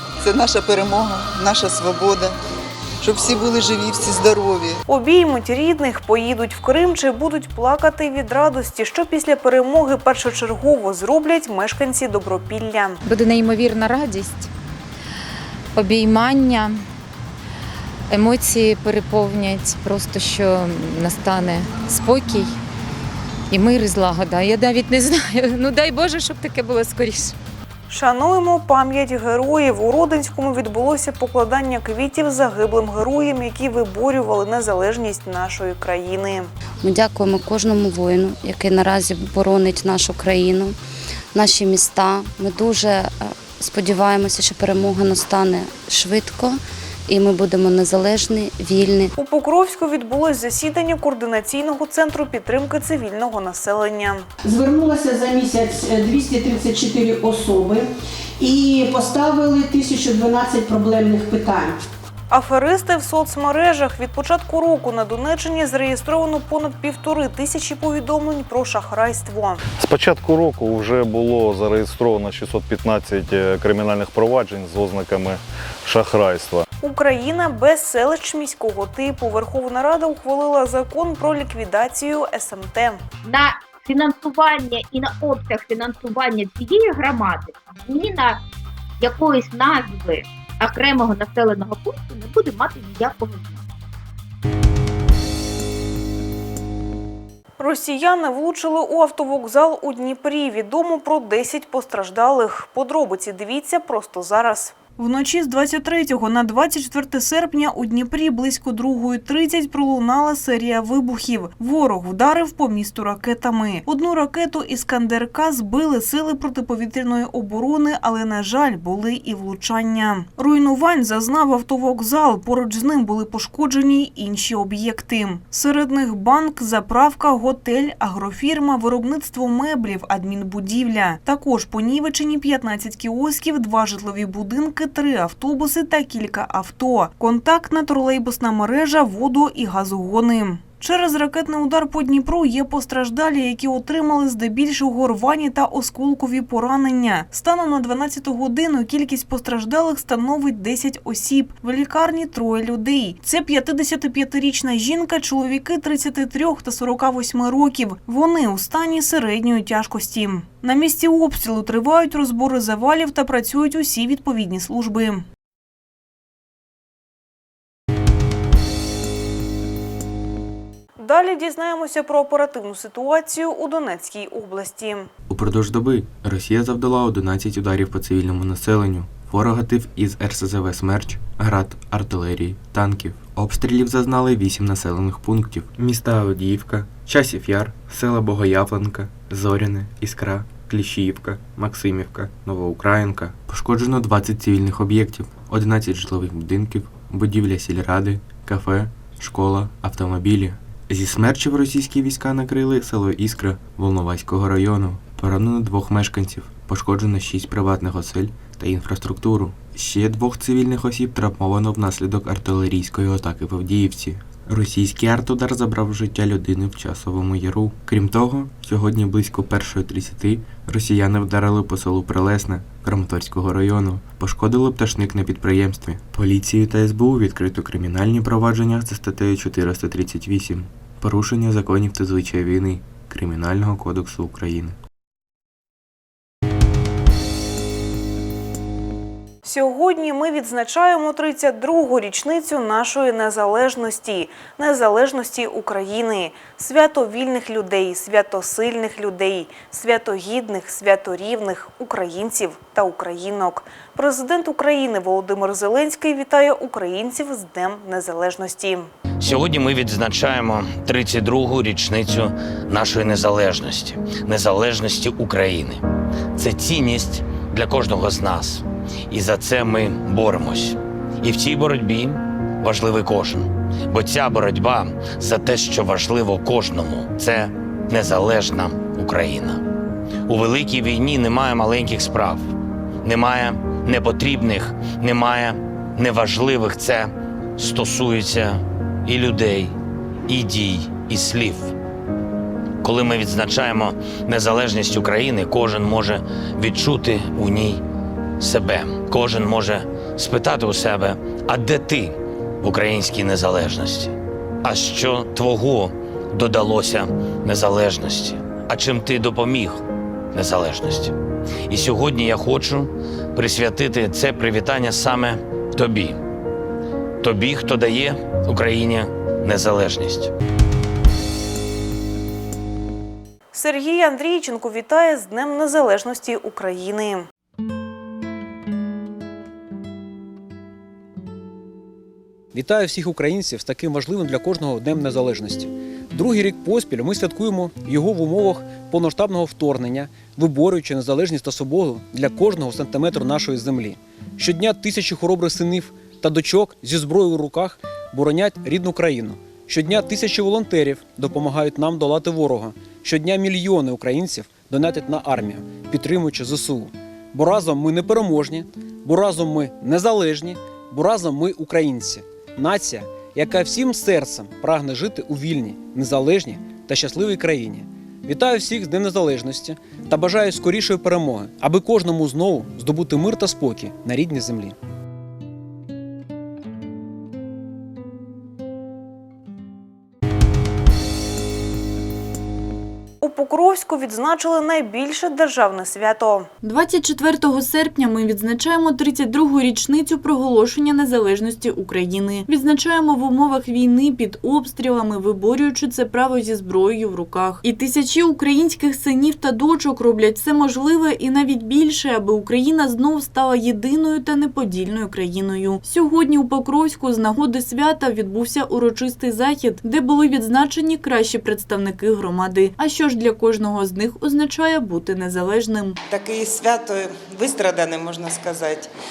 це наша перемога, наша свобода. Щоб всі були живі, всі здорові. Обіймуть рідних, поїдуть в Крим чи будуть плакати від радості, що після перемоги першочергово зроблять мешканці Добропілля. Буде неймовірна радість, обіймання, емоції переповнять, просто що настане спокій і мир і злагода. Я навіть не знаю. Ну дай Боже, щоб таке було скоріше. Шануємо пам'ять героїв. У Родинському відбулося покладання квітів загиблим героям, які виборювали незалежність нашої країни. Ми дякуємо кожному воїну, який наразі боронить нашу країну, наші міста. Ми дуже е, сподіваємося, що перемога настане швидко, і ми будемо незалежні, вільні. У Покровську відбулось засідання координаційного центру підтримки цивільного населення. Звернулося за місяць е, 234 особи і поставили 1012 проблемних питань. Аферисти в соцмережах від початку року на Донеччині зареєстровано понад півтори тисячі повідомлень про шахрайство. З початку року вже було зареєстровано 615 кримінальних проваджень з ознаками шахрайства. Україна без селищ міського типу. Верховна Рада ухвалила закон про ліквідацію СМТ. на фінансування і на обсяг фінансування цієї громади зміна якоїсь назви окремого населеного пункту не буде мати ніякого значення. Росіяни влучили у автовокзал у Дніпрі. Відомо про 10 постраждалих. Подробиці дивіться просто зараз. Вночі з 23 на 24 серпня у Дніпрі близько 2.30 пролунала серія вибухів. Ворог вдарив по місту ракетами. Одну ракету «Іскандер-К» збили сили протиповітряної оборони, але, на жаль, були і влучання. Руйнувань зазнав автовокзал. Поруч з ним були пошкоджені інші об'єкти. Серед них банк, заправка, готель, агрофірма, виробництво меблів, адмінбудівля. Також понівечені 15 кіосків, два житлові будинки, три автобуси та кілька авто. Контактна тролейбусна мережа, воду і газогони. Через ракетний удар по Дніпру є постраждалі, які отримали здебільшого рвані та осколкові поранення. Станом на 12 годину кількість постраждалих становить 10 осіб. В лікарні троє людей. Це 55-річна жінка, чоловіки 33 та 48 років. Вони у стані середньої тяжкості. На місці обстрілу тривають розбори завалів та працюють усі відповідні служби. Далі дізнаємося про оперативну ситуацію у Донецькій області. Упродовж доби Росія завдала 11 ударів по цивільному населенню. Ворог гатив із РСЗВ «Смерч», град, артилерії, танків. Обстрілів зазнали 8 населених пунктів: міста Авдіївка, Часів Яр, села Богоявленка, Зоряне, Іскра, Кліщіївка, Максимівка, Новоукраїнка. Пошкоджено 20 цивільних об'єктів, 11 житлових будинків, будівля сільради, кафе, школа, автомобілі. Зі смерчів російські війська накрили село Іскра Волноваського району. Поранено двох мешканців, пошкоджено шість приватних осель та інфраструктуру. Ще двох цивільних осіб травмовано внаслідок артилерійської атаки в Авдіївці. Російський артудар забрав життя людини в часовому яру. Крім того, сьогодні близько 1.30 росіяни вдарили по селу Прилесне Краматорського району, пошкодило пташник на підприємстві. Поліцією та СБУ відкрито кримінальні провадження за статтею 438 порушення законів та звичай війни Кримінального кодексу України. Сьогодні ми відзначаємо 32-гу річницю нашої незалежності, незалежності України, свято вільних людей, свято сильних людей, свято гідних, свято рівних українців та українок. Президент України Володимир Зеленський вітає українців з Днем Незалежності. Сьогодні ми відзначаємо 32-гу річницю нашої незалежності, незалежності України. Це цінність для кожного з нас. І за це ми боремось. І в цій боротьбі важливий кожен. Бо ця боротьба за те, що важливо кожному, це незалежна Україна. У великій війні немає маленьких справ, немає непотрібних, немає неважливих. Це стосується і людей, і дій, і слів. Коли ми відзначаємо незалежність України, кожен може відчути у ній себе. Кожен може спитати у себе, а де ти в українській незалежності? А що твого додалося незалежності? А чим ти допоміг незалежності? І сьогодні я хочу присвятити це привітання саме тобі, тобі, хто дає Україні незалежність. Сергій Андрійченко вітає з Днем Незалежності України. Вітаю всіх українців з таким важливим для кожного Днем Незалежності. Другий рік поспіль ми святкуємо його в умовах повноштабного вторгнення, виборюючи незалежність та свободу для кожного сантиметру нашої землі. Щодня тисячі хоробрих синів та дочок зі зброєю в руках боронять рідну країну. Щодня тисячі волонтерів допомагають нам долати ворога. Щодня мільйони українців донатять на армію, підтримуючи ЗСУ. Бо разом ми непереможні, бо разом ми незалежні, бо разом ми українці. Нація, яка всім серцем прагне жити у вільній, незалежній та щасливій країні. Вітаю всіх з Днем Незалежності та бажаю скорішої перемоги, аби кожному знову здобути мир та спокій на рідній землі. Покровську відзначили найбільше державне свято. 24 серпня ми відзначаємо 32-гу річницю проголошення незалежності України. Відзначаємо в умовах війни під обстрілами, виборюючи це право зі зброєю в руках. І тисячі українських синів та дочок роблять все можливе і навіть більше, аби Україна знов стала єдиною та неподільною країною. Сьогодні у Покровську з нагоди свята відбувся урочистий захід, де були відзначені кращі представники громади. А що ж для кожного з них означає бути незалежним? Таке свято вистрадане, можна сказати.